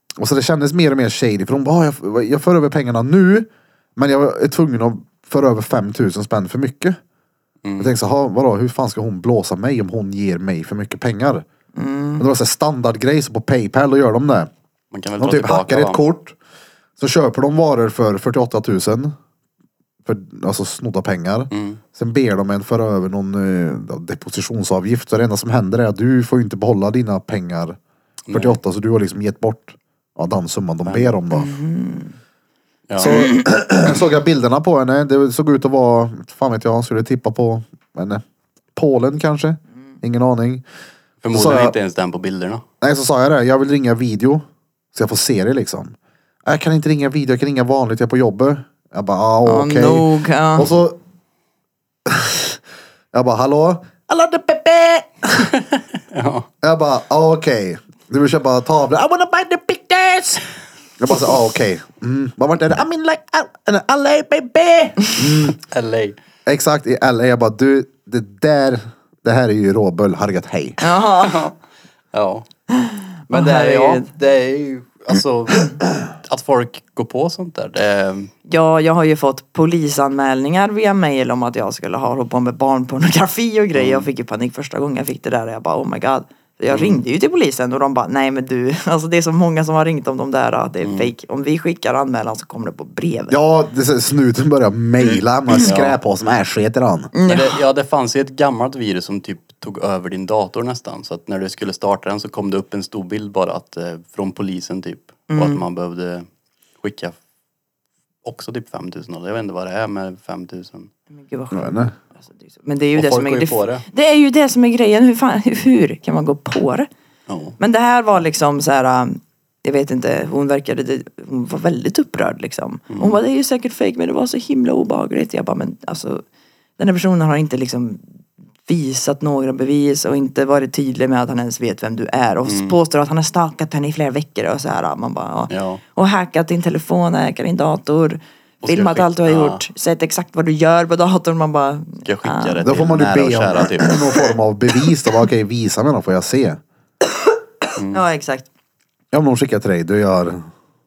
Och så det kändes mer och mer shady. För hon bara, ah, jag, jag för över pengarna nu. Men jag är tvungen att föra över 5000 spänn för mycket. Jag tänkte så här, vadå, hur fan ska hon blåsa mig om hon ger mig för mycket pengar? Men det var så här standardgrej, så på Paypal då gör de det. Man kan väl De dra typ tillbaka hackar ett va? kort. Så köper de varor för 48 000. För, alltså snodda pengar. Sen ber de en föra över någon eh, ja, depositionsavgift. Så det enda som händer är att du får ju inte behålla dina pengar. 48 så du har liksom gett bort ja, den summan de ber om då. Ja. Så såg jag bilderna på henne. Det såg ut att vara, fan vet jag, skulle tippa på henne. Polen kanske? Ingen aning. Så Förmodligen jag- inte ens den på bilderna. Nej, så sa jag det. Jag vill ringa video. Så jag får se det liksom. "Nej, Jag kan inte ringa video, jag kan ringa vanligt, jag är på jobbet. Jag bara, ah, Ja, okej. nog, ja. Och så... jag bara, hallå? Hallå du Peppe! Jag bara, ah, okej. Du vill köpa tavlor? I wanna buy the pictures! Jag bara, så, ah, okej. Mm. Vad var det? I mean like, I- in LA baby! LA. Exakt, i LA. Jag bara, du, det där, det här är ju råböll, hargat hej. Ja. Men Åh, det, är, ja, herregud. det är ju, alltså, att folk går på sånt där. Det är, Ja, jag har ju fått polisanmälningar via mail om att jag skulle ha hållit på med barnpornografi och grejer. Mm. Jag fick ju panik första gången jag fick det där och jag bara oh my god. Så Jag ringde ju till polisen och de bara nej men du, alltså det är så många som har ringt om de där att det är Mm. fake. Om vi skickar anmälan så kommer det på brevet. Ja, det, är så- snuten börjar mejla Mm. med skräp på som är sket i den. men det, ja, det fanns ju ett gammalt virus som typ tog över din dator nästan. Så att när du skulle starta den så kom det upp en stor bild bara att, eh, från polisen typ. Och Mm. att man behövde skicka också typ 5000 dollar. Jag vet inte vad det är med 5000. Men gud vad Jag vet sjukt. inte. Alltså, det är så- men det är ju Och det folk som är går ju på det. det, det är ju det som är grejen. Hur, fan, hur kan man gå på det? Ja. Men det här var liksom så här. um, Jag vet inte, hon verkade, det- hon var väldigt upprörd liksom. Mm. Hon bara, det är ju säkert fake men det var så himla obehagligt. Jag bara, men alltså den här personen har inte liksom visat några bevis och inte varit tydlig med att han ens vet vem du är och Mm. påstår att han har stalkat henne i flera veckor och så här. uh, Man bara, ja. Ja. Och hackat din telefon, hackat din dator. ska filmat skicka- allt du har ja. gjort, sett exakt vad du gör på datorn. Man bara, uh, Ska jag skicka det Då får till man ju nära be och kära om typ. någon form av bevis. då. Bara, Okej, visa mig då får jag se. Mm. ja exakt. Ja, men de skickar till dig. Du gör Man